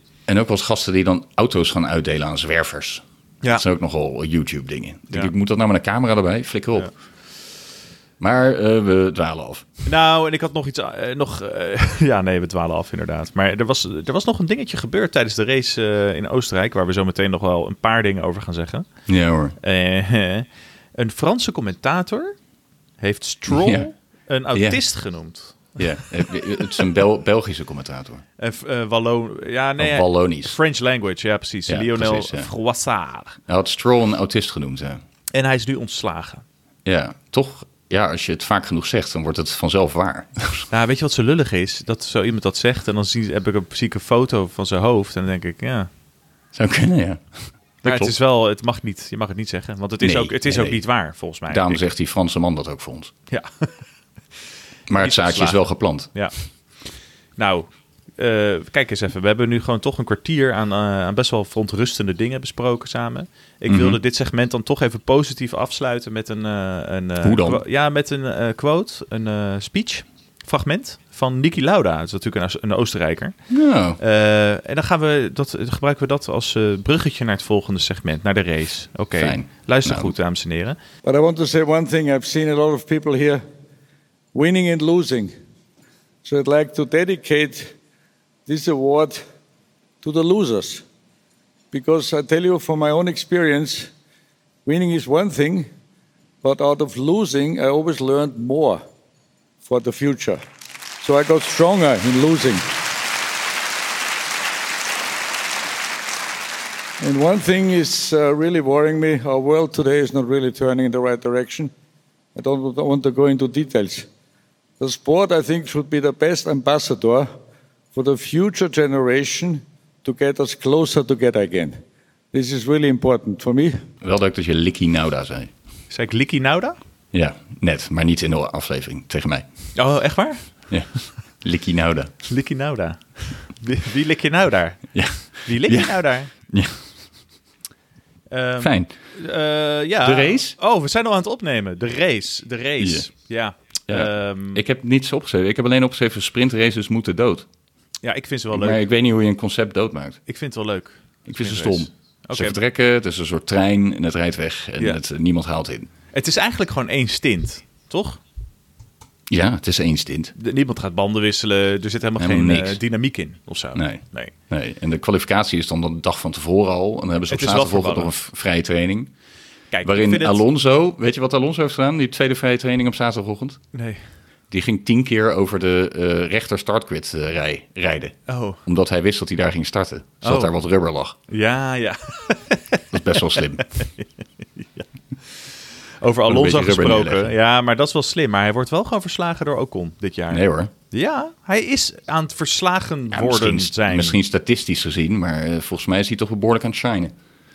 en ook wel eens gasten die dan auto's gaan uitdelen aan zwervers. Ja. Dat zijn ook nogal YouTube dingen. Denk Ja. ik, moet dat nou met een camera erbij? Flikker op. Maar eh, we dwalen af. Nou, en ik had nog iets. eh, nog, eh, ja, nee, we dwalen af inderdaad. Maar er was, er was nog een dingetje gebeurd tijdens de race eh, in Oostenrijk. Waar we zo meteen nog wel een paar dingen over gaan zeggen. Ja hoor. Eh, een Franse commentator heeft Stroll Ja. een autist genoemd. Ja, eh, het is een Bel- Belgische commentator. En f- eh Wallo- ja, nee, eh, Of Wallonisch. French language, ja, precies. Ja, Lionel precies, ja. Froissart. Hij had Stroll een autist genoemd. Hè. En hij is nu ontslagen. Ja, toch? Ja, als je het vaak genoeg zegt, dan wordt het vanzelf waar. Nou, weet je wat zo lullig is? Dat zo iemand dat zegt en dan zie, heb ik een, zie ik een foto van zijn hoofd. En dan denk ik, ja, Zou kunnen, ja. Maar het klopt. is wel, het mag niet, je mag het niet zeggen, want het is Nee, ook, het is nee, ook nee. niet waar volgens mij. Daarom Ik- zegt die Franse man dat ook voor ons. Ja, Maar het zaadje is ontslagen. wel geplant. ja. Nou, eh, kijk eens even, we hebben nu gewoon toch een kwartier aan, eh, aan best wel verontrustende dingen besproken samen. Ik Mhm. wilde dit segment dan toch even positief afsluiten met een, eh, een eh, Hoe dan? qua- ja, met een eh, quote, een eh, speech, fragment van Niki Lauda. Dat is natuurlijk een, Oost- een Oostenrijker. Nou, Eh, en dan gaan we dat, gebruiken we dat als eh, bruggetje naar het volgende segment, naar de race. Oké, Fijn. luister Nou. goed, dames en heren. But I want to say one thing I've seen a lot of people here winning and losing. So I'd like to dedicate this award to the losers. Because I tell you from my own experience, winning is one thing, but out of losing, I always learned more for the future. So I got stronger in losing. And one thing is uh, really worrying me our world today is not really turning in the right direction. I don't don't want to go into details. The sport, I think, should be the best ambassador for the future generation to get us closer together again. This is really important for me. wel leuk dat je Likkie Nauda zei. Zei ik Liki Nauda? Ja, net, maar niet in de aflevering tegen mij. Oh, echt waar? Ja. Likkie Nauda. Lik je nou daar? Wie, wie lik je nou daar? Ja. Wie lik je nou daar? Ja. Ehm, Fijn. eh, ja. De race? Oh, we zijn al aan het opnemen. De race. De race. Ja. Ehm, Ja. Ja, ik heb niets opgeschreven. Ik heb alleen opgeschreven: sprintraces moeten dood. ja ik vind ze wel Maar leuk. ik weet niet hoe je een concept doodmaakt. Ik vind het wel leuk. Ik vind ze Sprintrace. stom. Ze Oké. vertrekken, het is een soort trein en het rijdt weg en Ja. het, eh, niemand haalt in. Het is eigenlijk gewoon één stint, toch? Ja, het is één stint. De- niemand gaat banden wisselen. Er zit helemaal, Helemaal geen eh, niks. dynamiek in of zo. Nee. nee. Nee, en de kwalificatie is dan de dag van tevoren al. En dan hebben ze op Het is wel zaterdag nog een verwarrend. v- vrije training. Kijk, ik Waarin vind het- Alonso, weet je wat Alonso heeft gedaan? Die tweede vrije training op zaterdagochtend. Nee. Die ging tien keer over de eh, rechter startgrid eh, rij, rijden. Oh, Omdat hij wist dat hij daar ging starten. Zodat Oh. daar wat rubber lag. ja, ja. Dat is best wel slim. Over een Alonso beetje rubber gesproken. neerleggen. Ja, maar dat is wel slim. Maar hij wordt wel gewoon verslagen door Ocon dit jaar. Nee hoor. Ja, hij is aan het verslagen Ja, worden misschien, zijn. misschien statistisch gezien, maar eh, volgens mij is hij toch wel behoorlijk aan het shinen.